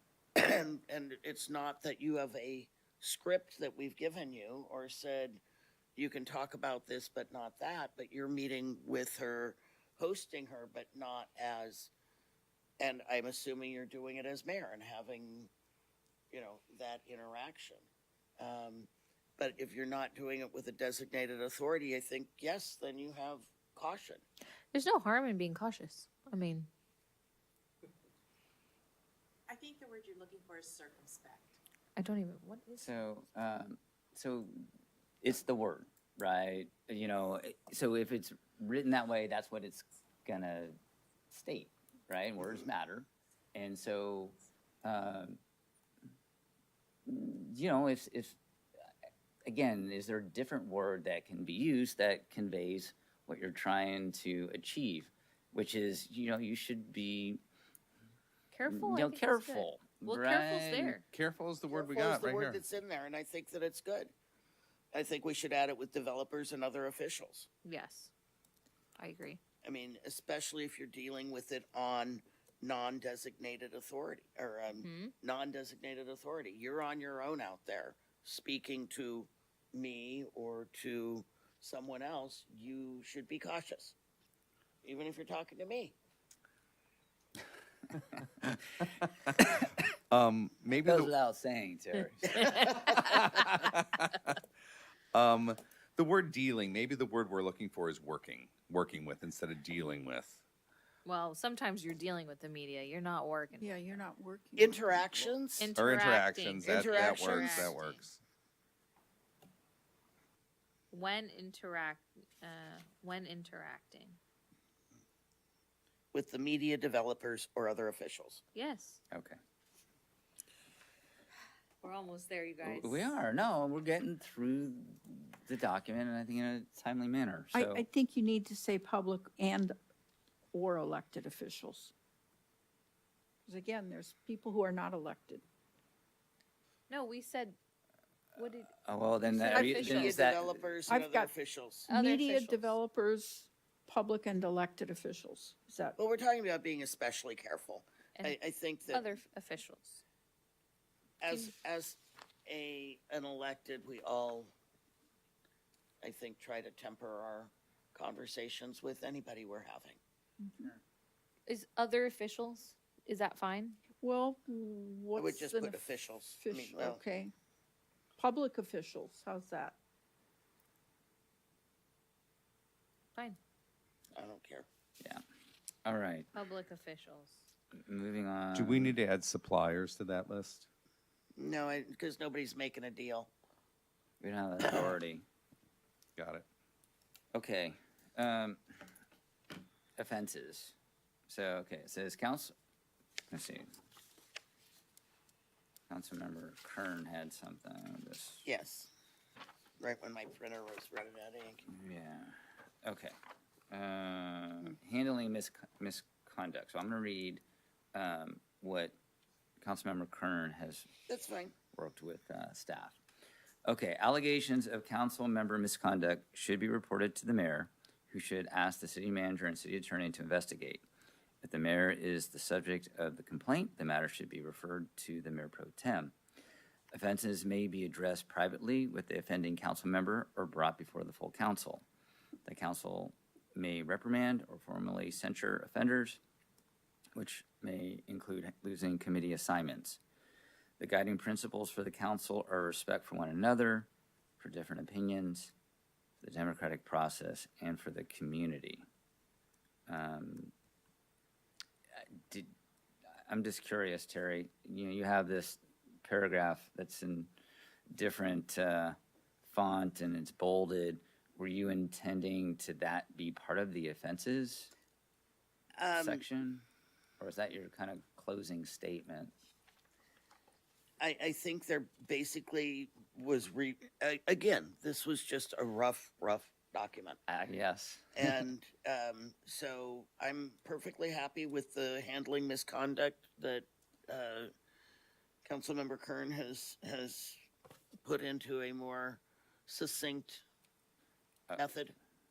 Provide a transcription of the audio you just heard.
And, and it's not that you have a script that we've given you or said, you can talk about this, but not that, but you're meeting with her, hosting her, but not as, and I'm assuming you're doing it as mayor and having, you know, that interaction. Um, but if you're not doing it with a designated authority, I think, yes, then you have caution. There's no harm in being cautious. I mean, I think the word you're looking for is circumspect. I don't even. What is? So, um, so it's the word, right? You know, so if it's written that way, that's what it's gonna state, right? And Mm-hmm. Words matter, and so, um, you know, if if again, is there a different word that can be used that conveys what you're trying to achieve? Which is, you know, you should be Careful. you I know, think is good. careful. Well, careful's right? there. Careful is the word we Careful is got right The here. word that's in there, and I think that it's good. I think we should add it with developers and other officials. Yes, I agree. I mean, especially if you're dealing with it on non-designated authority or um, Hmm? non-designated authority. You're on your own out there speaking to me or to someone else. You should be cautious, even if you're talking to me. Um, maybe Goes the, without saying, Terry. um, the word dealing, maybe the word we're looking for is working, working with instead of dealing with. Well, sometimes you're dealing with the media. You're not working. Yeah, you're not working. with people. Interactions. Or Interacting. interactions, that, that works, that Interactions. works. When interact. Uh, when interacting. with the media developers or other officials. Yes, okay. we're almost there, you guys. We are. No, we're getting through the document, and I think in a timely manner. I, So, I think you need to say public and or elected officials. Because again, there's people who are not elected. No, we said. What did? oh, well, then, You said that, are you, official. then Media is that developers and I've other got- officials. Other Media officials. developers, public and elected officials. Is that, But we're talking about being especially careful. I, And I think uh, that Other f- officials. as as a an elected, we all I think try to temper our conversations with anybody we're having. Is other officials? Is that fine? well, I would what's just an put officials. I mean, official? well, Okay. Public officials, how's that? Fine. I don't care. all right. Public officials. Moving on. Do we need to add suppliers to that list? No, because nobody's making a deal. We don't have authority. Got it. Okay. Um, offenses. So, okay, it says council, let's see. Councilmember Kern had something on this. Yes. Right when my printer was running out of ink. Yeah, okay. Uh, handling mis- misconduct. So I'm gonna read, um, what Councilmember Kern has That's fine. worked with uh, staff. Okay, allegations of council member misconduct should be reported to the mayor, who should ask the city manager and city attorney to investigate. If the mayor is the subject of the complaint, the matter should be referred to the mayor pro tem. Offenses may be addressed privately with the offending council member or brought before the full council. The council may reprimand or formally censure offenders, which may include losing committee assignments. The guiding principles for the council are respect for one another, for different opinions, for the democratic process, and for the community. Um, I- Did, I'm just curious, Terry, you know, you have this paragraph that's in different uh, font and it's bolded. Were you intending to that be part of the offenses Um, section? Or is that your kind of closing statement? I, I think there basically was re, I- again, this was just a rough, rough document. Uh, Yes. And um, so I'm perfectly happy with the handling misconduct that uh, Councilmember Kern has, has put into a more succinct Uh, method.